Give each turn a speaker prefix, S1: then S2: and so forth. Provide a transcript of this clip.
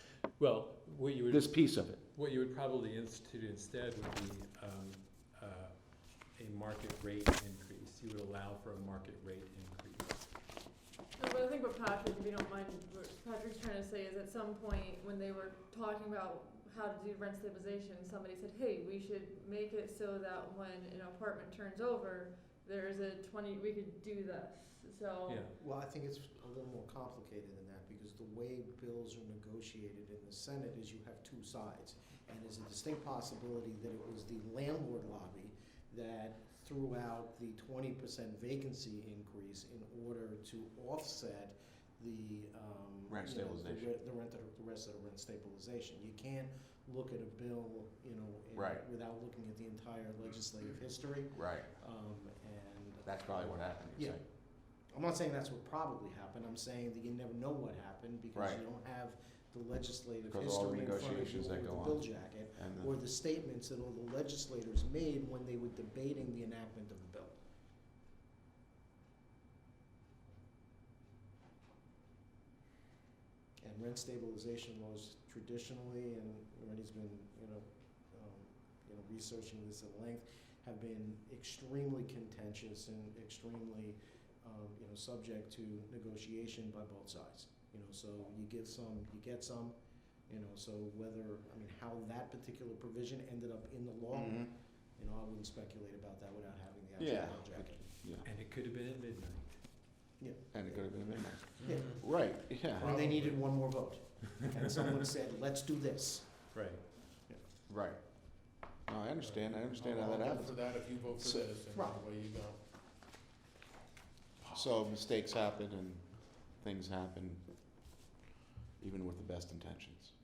S1: Well, what you would,
S2: This piece of it,
S1: what you would probably institute instead would be, um, uh, a market rate increase. You would allow for a market rate increase.
S3: No, but I think what Patrick, if you don't mind, what Patrick's trying to say is at some point, when they were talking about how to do rent stabilization, somebody said, hey, we should make it so that when an apartment turns over, there's a twenty, we could do this, so.
S1: Yeah,
S4: Well, I think it's a little more complicated than that, because the way bills are negotiated in the Senate is you have two sides. And there's a distinct possibility that it was the landlord lobby that threw out the twenty percent vacancy increase in order to offset the, um.
S2: Rent
S4: you know, the
S2: stabilization.
S4: re- The rent, the rest of the rent stabilization. You can't look at a bill, you know, in-
S2: Right.
S4: without looking at the entire legislative history,
S2: right,
S4: um, and.
S2: that's probably what happened,
S4: you're Yeah. saying. I'm not saying that's what probably happened, I'm saying that you never know what happened because
S2: Right.
S4: you don't have the legislative
S2: Because all the
S4: history in front of you
S2: negotiations
S4: or
S2: that
S4: the
S2: go on.
S4: bill jacket, or the statements that all the legislators made when they were debating the enactment of the bill. And rent stabilization laws traditionally, and Rennie's been, you know, um, you know, researching this at length, have been extremely contentious and extremely, um, you know, subject to negotiation by both sides. You know, so you give some, you get some, you know, so whether, I mean, how that particular provision ended up in the
S2: Oh.
S4: law,
S2: Mm-hmm.
S4: you know, I wouldn't speculate about that without having the
S2: Yeah.
S4: actual law jacket.
S1: and it could have been at midnight.
S2: And it could have been midnight.
S4: Yeah.
S2: Right, yeah,
S4: And they needed one more vote, and someone said, let's do this.
S1: Right.
S2: right. No, I understand, I understand how that happens.
S5: For that, if you vote
S2: So-
S5: for this, and
S4: Right.
S5: away you go.
S2: So mistakes happen and things happen, even with the best intentions.